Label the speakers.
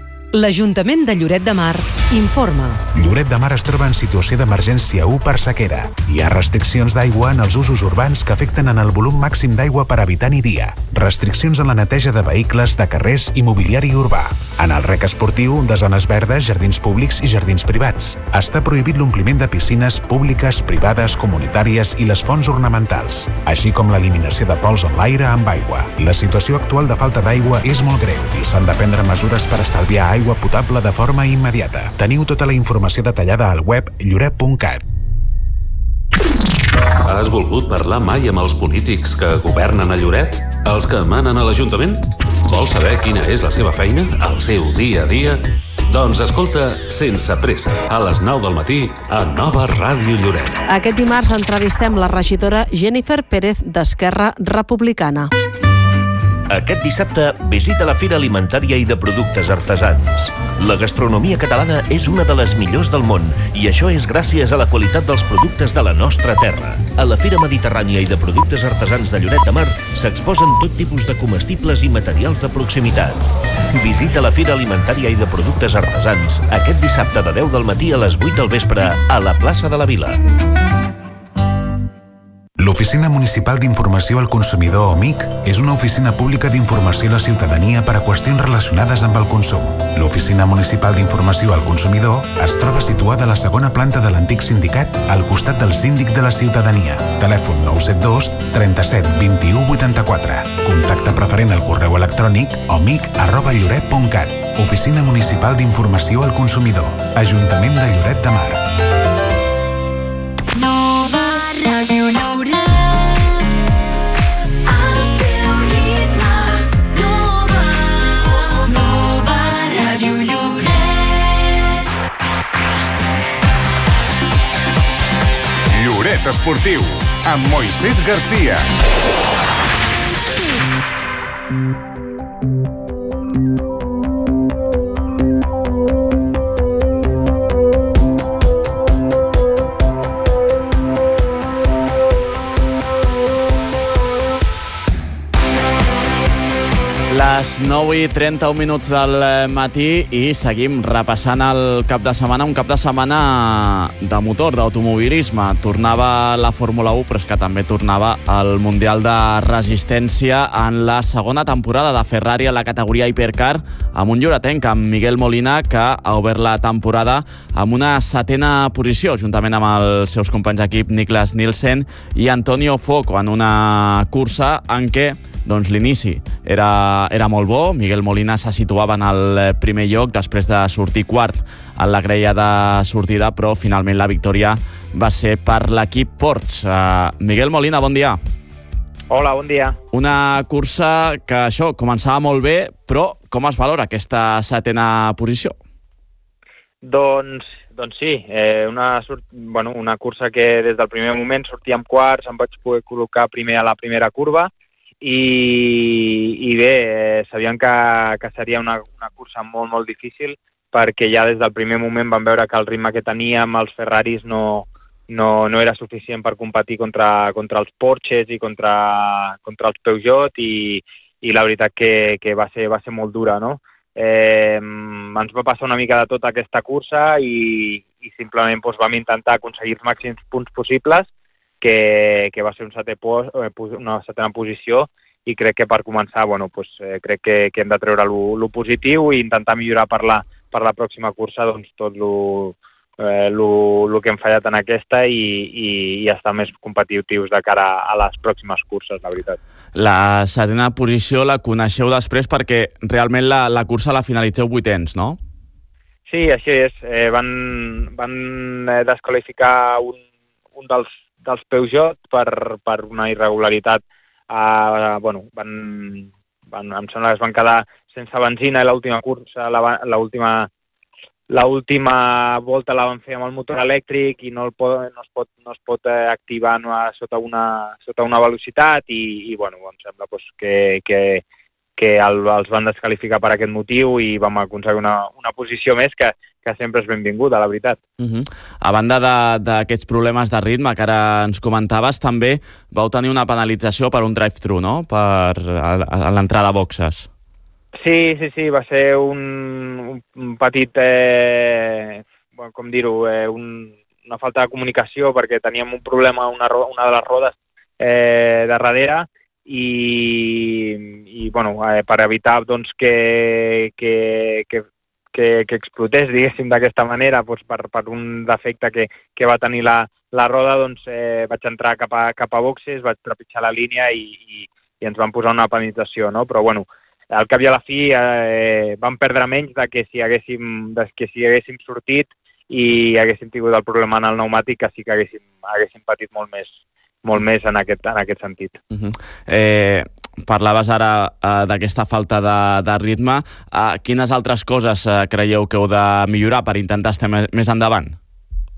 Speaker 1: L'Ajuntament de Lloret de Mar informa.
Speaker 2: Lloret de Mar es troba en situació d'emergència 1 per sequera. Hi ha restriccions d'aigua en els usos urbans que afecten en el volum màxim d'aigua per habitant i dia. Restriccions en la neteja de vehicles, de carrers i mobiliari urbà. En el rec esportiu, de zones verdes, jardins públics i jardins privats. Està prohibit l'ompliment de piscines públiques, privades, comunitàries i les fonts ornamentals, així com l'eliminació de pols en l'aire amb aigua. La situació actual de falta d'aigua és molt greu i s'han de prendre mesures per estalviar aigua potable de forma immediata. Teniu tota la informació detallada al web lloret.cat.
Speaker 3: Has volgut parlar mai amb els polítics que governen a Lloret? Els que manen a l'Ajuntament? Vols saber quina és la seva feina, el seu dia a dia? Doncs escolta Sense Pressa, a les 9 del matí, a Nova Ràdio Lloret.
Speaker 4: Aquest dimarts entrevistem la regidora Jennifer Pérez d'Esquerra Republicana.
Speaker 5: Aquest dissabte visita la Fira Alimentària i de Productes Artesans. La gastronomia catalana és una de les millors del món i això és gràcies a la qualitat dels productes de la nostra terra. A la Fira Mediterrània i de Productes Artesans de Lloret de Mar s'exposen tot tipus de comestibles i materials de proximitat. Visita la Fira Alimentària i de Productes Artesans aquest dissabte de 10 del matí a les 8 del vespre a la plaça de la Vila.
Speaker 2: L'Oficina Municipal d'Informació al Consumidor, OMIC, és una oficina pública d'informació a la ciutadania per a qüestions relacionades amb el consum. L'Oficina Municipal d'Informació al Consumidor es troba situada a la segona planta de l'antic sindicat, al costat del síndic de la ciutadania. Telèfon 972 37 21 84. Contacte preferent al correu electrònic omic arroba lloret.cat. Oficina Municipal d'Informació al Consumidor. Ajuntament de Lloret de Mar.
Speaker 6: Lloret
Speaker 7: Esportiu, amb Moisés Garcia.
Speaker 8: Les 9 i 31 minuts del eh, matí i seguim repassant el cap de setmana, un cap de setmana de motor, d'automobilisme. Tornava la Fórmula 1, però és que també tornava el Mundial de Resistència en la segona temporada de Ferrari a la categoria Hypercar amb un lloretenc, amb Miguel Molina, que ha obert la temporada amb una setena posició, juntament amb els seus companys d'equip Niklas Nielsen i Antonio Foco, en una cursa en què doncs l'inici era, era molt bo. Miguel Molina se situava en el primer lloc després de sortir quart en la greia de sortida, però finalment la victòria va ser per l'equip Ports. Uh, Miguel Molina, bon dia.
Speaker 9: Hola, bon dia.
Speaker 8: Una cursa que això començava molt bé, però com es valora aquesta setena posició?
Speaker 9: Doncs, doncs sí, eh, una, bueno, una cursa que des del primer moment sortia amb quarts, em vaig poder col·locar primer a la primera curva, i, i bé, eh, sabíem que, que seria una, una cursa molt, molt difícil perquè ja des del primer moment vam veure que el ritme que teníem els Ferraris no, no, no era suficient per competir contra, contra els Porsches i contra, contra els Peugeot i, i la veritat que, que va, ser, va ser molt dura, no? Eh, ens va passar una mica de tot aquesta cursa i, i simplement doncs, vam intentar aconseguir els màxims punts possibles que, que va ser un setè post, una setena posició i crec que per començar, bueno, pues, eh, crec que, que hem de treure el positiu i intentar millorar per la, per la pròxima cursa doncs, tot el eh, lo, lo que hem fallat en aquesta i, i, i estar més competitius de cara a les pròximes curses, la veritat.
Speaker 8: La setena posició la coneixeu després perquè realment la, la cursa la finalitzeu vuitens, no?
Speaker 9: Sí, així és. Eh, van, van eh, desqualificar un, un dels dels Peugeot per, per una irregularitat. Uh, bueno, van, van, em sembla que es van quedar sense benzina i l'última cursa, l'última l'última volta la vam fer amb el motor elèctric i no, el pot, no es pot, no es pot eh, activar no, sota, una, sota una velocitat i, i bueno, em sembla doncs, que, que, que el, els van descalificar per aquest motiu i vam aconseguir una, una posició més que, que sempre és benvinguda, la veritat.
Speaker 8: Uh -huh. A banda de- d'aquests problemes de ritme que ara ens comentaves, també vau tenir una penalització per un drive-thru, no?, per l'entrada a boxes.
Speaker 9: Sí, sí, sí, va ser un, un petit, eh, com dir-ho, eh, un, una falta de comunicació perquè teníem un problema a una, una de les rodes eh, de darrere i, i bueno, eh, per evitar doncs, que, que, que, que, que explotés, diguéssim, d'aquesta manera, doncs, per, per un defecte que, que va tenir la, la roda, doncs, eh, vaig entrar cap a, cap a boxes, vaig trepitjar la línia i, i, i ens van posar una penalització, no? Però, bueno, al cap i a la fi eh, vam perdre menys de que si haguéssim, de que si haguéssim sortit i haguéssim tingut el problema en el pneumàtic que sí que haguéssim, haguéssim patit molt més, molt més en aquest, en aquest sentit.
Speaker 8: Uh -huh. eh, parlaves ara eh, d'aquesta falta de, de ritme. Eh, quines altres coses eh, creieu que heu de millorar per intentar estar més, més endavant?